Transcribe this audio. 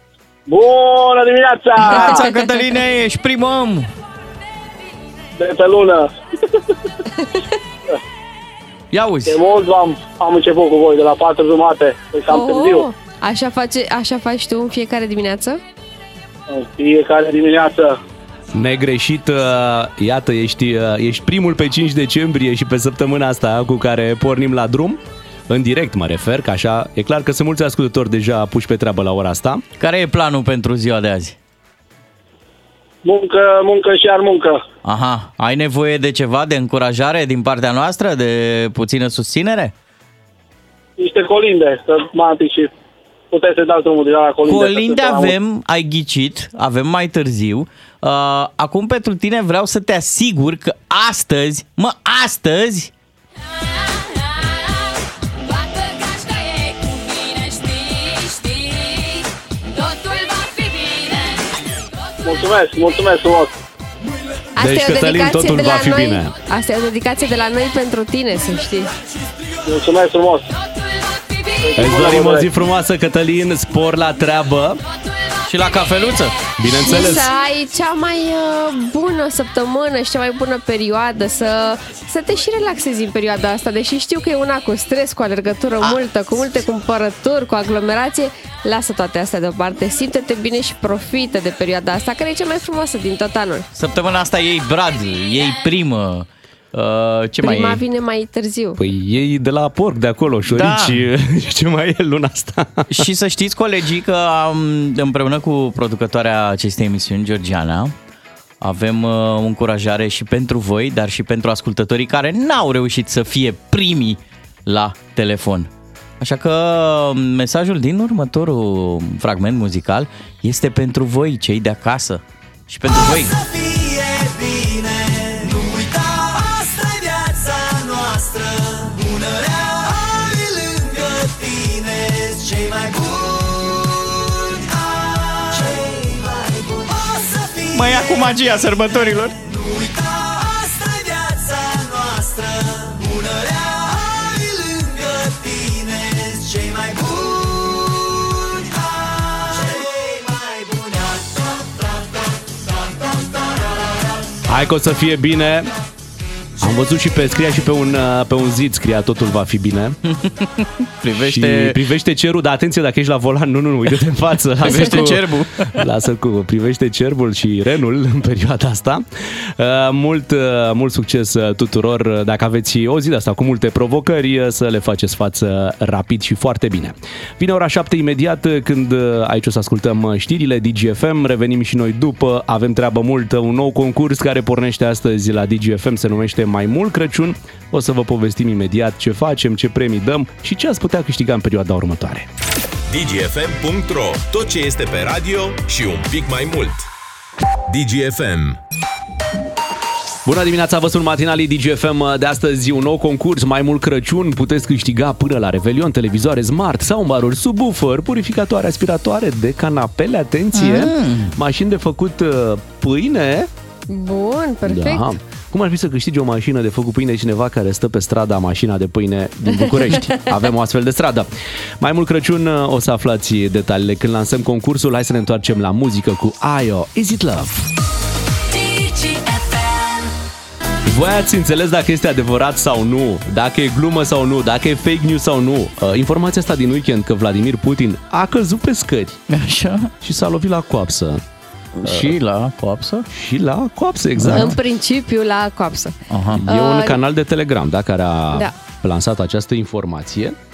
Bună dimineața! Neața Cătăline, ești prim om! De pe lună. Ia uzi! De mult am, am început cu voi, de la 4 jumate. Deci am oh. târziu. așa, face, așa faci tu în fiecare dimineață? Deci, În fiecare dimineață. Negreșit, uh, iată, ești, uh, ești primul pe 5 decembrie și pe săptămâna asta cu care pornim la drum. În direct mă refer, că așa, e clar că sunt mulți ascultători deja puși pe treabă la ora asta. Care e planul pentru ziua de azi? Muncă, muncă și iar muncă. Aha, ai nevoie de ceva, de încurajare din partea noastră, de puțină susținere? Niște colinde, să mă antic și puteți să dați drumul din la colinde. Colinde Să se mai avem, ai ghicit, avem mai târziu. Uh, acum pentru tine vreau să te asigur că astăzi, mă, astăzi Mulțumesc, mulțumesc frumos. Asta Deci, e o Cătălin, dedicație totul de la va fi noi. bine. Asta e o dedicație de la noi pentru tine, să știi. Mulțumesc frumos. Îți dorim o zi frumoasă, Cătălin, spor la treabă, Și la cafeluță. Și bineînțeles. să ai cea mai uh, bună săptămână și cea mai bună perioadă să, să te și relaxezi în perioada asta, deși știu că e una cu stres, cu alergătură Ah. multă, cu multe cumpărături, cu aglomerație, lasă toate astea deoparte, simte-te bine și profită de perioada asta, care e cea mai frumoasă din tot anul. Săptămâna asta ei Brad, ei primă. Uh, ce Prima mai e? vine mai târziu. Păi ei de la porc de acolo, șorici, da. ce mai e luna asta? Și să știți, colegii, că am, împreună cu producătoarea acestei emisiuni, Georgiana, avem uh, o încurajare și pentru voi, dar și pentru ascultătorii care n-au reușit să fie primii la telefon. Așa că um, mesajul din următorul fragment muzical este pentru voi, cei de acasă. Și pentru voi, fie bine Nu uita, asta e viața noastră Bună rea, ai lângă tine Cei mai buni ai Cei mai buni O să fie mai acum magia sărbătorilor! Nu uita, asta e viața noastră Bună rea, ai lângă tine Cei mai buni ai Cei mai buni ai Hai că o să fie bine. Am văzut și pe scria și pe un, uh, pe un zid scria totul va fi bine Privește... și privește cerul, dar atenție dacă ești la volan, nu, nu, nu, uite-te în față. Lasă Privește cerbul. Lasă cu, privește cerbul și renul în perioada asta. Uh, Mult, uh, mult succes uh, tuturor. Dacă aveți o zi de asta cu multe provocări, uh, să le faceți față rapid și foarte bine. Vine ora 7 imediat uh, când uh, aici o să ascultăm uh, știrile DGFM. Revenim și noi după. Avem treabă multă. Un nou concurs care pornește astăzi la DGFM se numește Mai mult Crăciun. O să vă povestim imediat ce facem, ce premii dăm și ce ați putea câștiga în perioada următoare. DGFM.ro Tot ce este pe radio și un pic mai mult. DGFM Bună dimineața, vă sunt matinalii DGFM de astăzi, un nou concurs, mai mult Crăciun, puteți câștiga până la Revelion, televizoare smart, soundbar-uri, subwoofer, purificatoare, aspiratoare de canapele, atenție, mm. mașini de făcut uh, pâine. Bun, perfect. Da. Cum ar fi să câștigi o mașină de făcut pâine cineva care stă pe strada mașina de pâine din București? Avem o astfel de stradă. Mai mult Crăciun uh, o să aflați detaliile când lansăm concursul. Hai să ne întoarcem la muzică cu Ayo. Is it love? Voi ați înțeles dacă este adevărat sau nu, dacă e glumă sau nu, dacă e fake news sau nu. Uh, Informația asta din weekend că Vladimir Putin a căzut pe scări Așa. și s-a lovit la coapsă. Uh, Și la coapsă. Și la coapsă, În exact. principiu la coapsă. Aha. E un Uh, canal de Telegram, da, care a Da. lansat această informație